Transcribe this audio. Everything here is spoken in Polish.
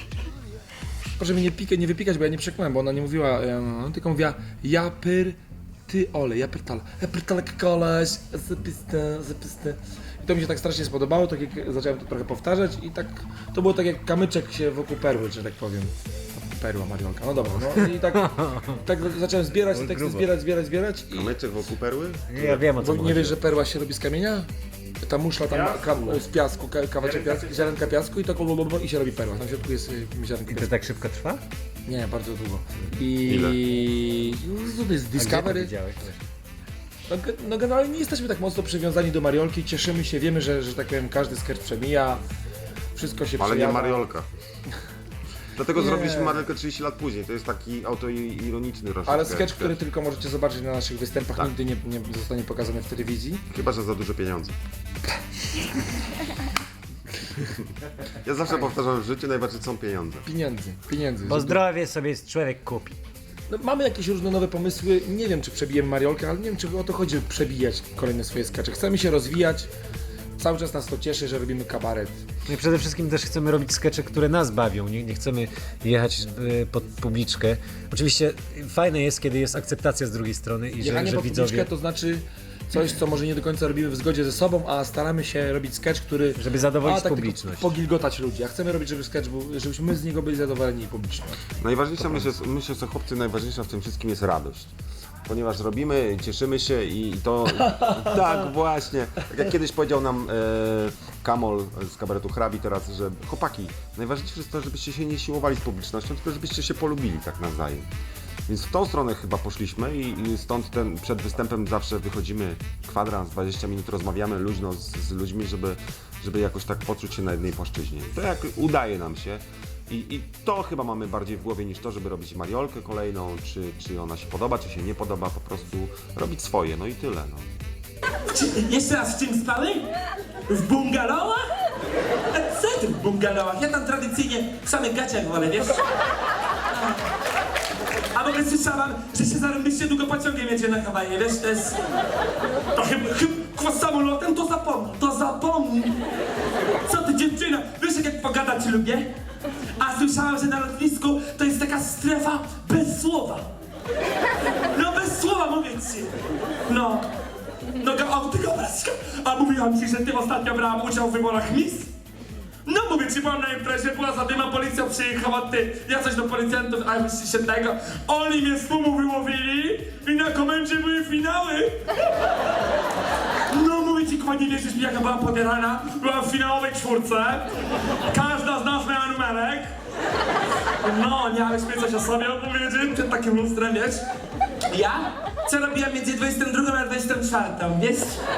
Proszę mnie nie, pika, nie wypikać, bo ja nie przekonałem, bo ona nie mówiła, tylko mówiła ja pyr, ty ole, ja pytal, ja pytalek koleś, zapiste, zapiste. I to mi się tak strasznie spodobało, tak jak zacząłem to trochę powtarzać i tak, to było tak jak kamyczek się wokół perły, że tak powiem. Perła Mariolka, no dobra, no i tak, tak zacząłem zbierać te teksty, zbierać, zbierać, zbierać i Kamyczek wokół perły? Ja wiem o co bo nie chodzi. wiesz, że perła się robi z kamienia? Ta muszla tam ka, z piasku, ka, kawałeczek piasku, ziarenka piasku i to blablabla i się robi perła. Tam w środku jest y, ziarenko I to piasku. tak szybko trwa? Nie, bardzo długo. I... No, to jest A gdzie to Discovery. No, no generalnie nie jesteśmy tak mocno przywiązani do Mariolki, cieszymy się, wiemy, że, że tak powiem każdy sketch przemija, wszystko się Ale nie przejada. Mariolka. Dlatego Nie. zrobiliśmy Mariolkę 30 lat później. To jest taki autoironiczny troszeczkę. Ale sketch, który tylko możecie zobaczyć na naszych występach, Tak. nigdy nie, nie zostanie pokazany w telewizji. Chyba, że za duże pieniądze. Ja zawsze powtarzam, w życiu najbardziej są pieniądze. Pieniędzy, pieniędzy. Bo żeby- zdrowie sobie człowiek kupi. No, mamy jakieś różne nowe pomysły. Nie wiem, czy przebijemy Mariolkę, ale nie wiem, czy o to chodzi, żeby przebijać kolejne swoje skacze. Chcemy się rozwijać. Cały czas nas to cieszy, że robimy kabaret. No i przede wszystkim też chcemy robić skecze, które nas bawią. Nie, nie chcemy jechać y, pod publiczkę. Oczywiście fajne jest, kiedy jest akceptacja z drugiej strony i że, Jechanie że pod widzowie. publiczkę to znaczy coś, co może nie do końca robimy w zgodzie ze sobą, a staramy się robić sketch, który... Żeby zadowolić a, tak publiczność. Tylko pogilgotać ludzi. A chcemy robić, żeby sketch był, żebyśmy my z niego byli zadowoleni i publiczność. Najważniejsza, myślę, myślę, że chłopcy, najważniejsza w tym wszystkim jest radość. Ponieważ robimy, cieszymy się i to... tak, właśnie. Tak jak kiedyś powiedział nam e, Kamol z kabaretu Hrabi teraz, że chłopaki, najważniejsze jest to, żebyście się nie siłowali z publicznością, tylko żebyście się polubili tak nawzajem. Więc w tą stronę chyba poszliśmy i, i stąd ten, przed występem zawsze wychodzimy kwadrans, 20 minut rozmawiamy luźno z, z ludźmi, żeby, żeby jakoś tak poczuć się na jednej płaszczyźnie. To jak udaje nam się i, i to chyba mamy bardziej w głowie niż to, żeby robić mariolkę kolejną, czy, czy ona się podoba, czy się nie podoba, po prostu robić swoje, no i tyle. No. Jeszcze raz, w czym spały? W bungalowach? A co ty w bungalowach? Ja tam tradycyjnie w samych gaciach wolę, wiesz? A ogóle słyszałam, że się zarąbiście długo pociągiem jedzie na Hawaje, wiesz, to jest... To chyba, chyba samolotem to zapomnij, to zapomnij. Co ty dziewczyna, wiesz jak, pogadać lubię? A słyszałam, że na lotnisku to jest taka strefa bez słowa. No bez słowa mówię ci. No. No o, ty Gabryśka, a mówiłam ci, że ty ostatnio brałam udział w wyborach Miss? No mówię ci, byłam na imprezie, była zadyma, policja przyjechała, ty, ja coś do policjantów, a myślisz się tego, oni mnie z tłumu wyłowili i na komendzie były finały. No mówię ci, kochani, nie wierzysz mi, jaka byłam podierana? Byłam w finałowej czwórce, każda z nas miała numerek. No, nie, ale śmiej coś o sobie opowiedzieć przed takim lustrem, wiesz? Ja? Co robiłam między 22 a 24, wiesz?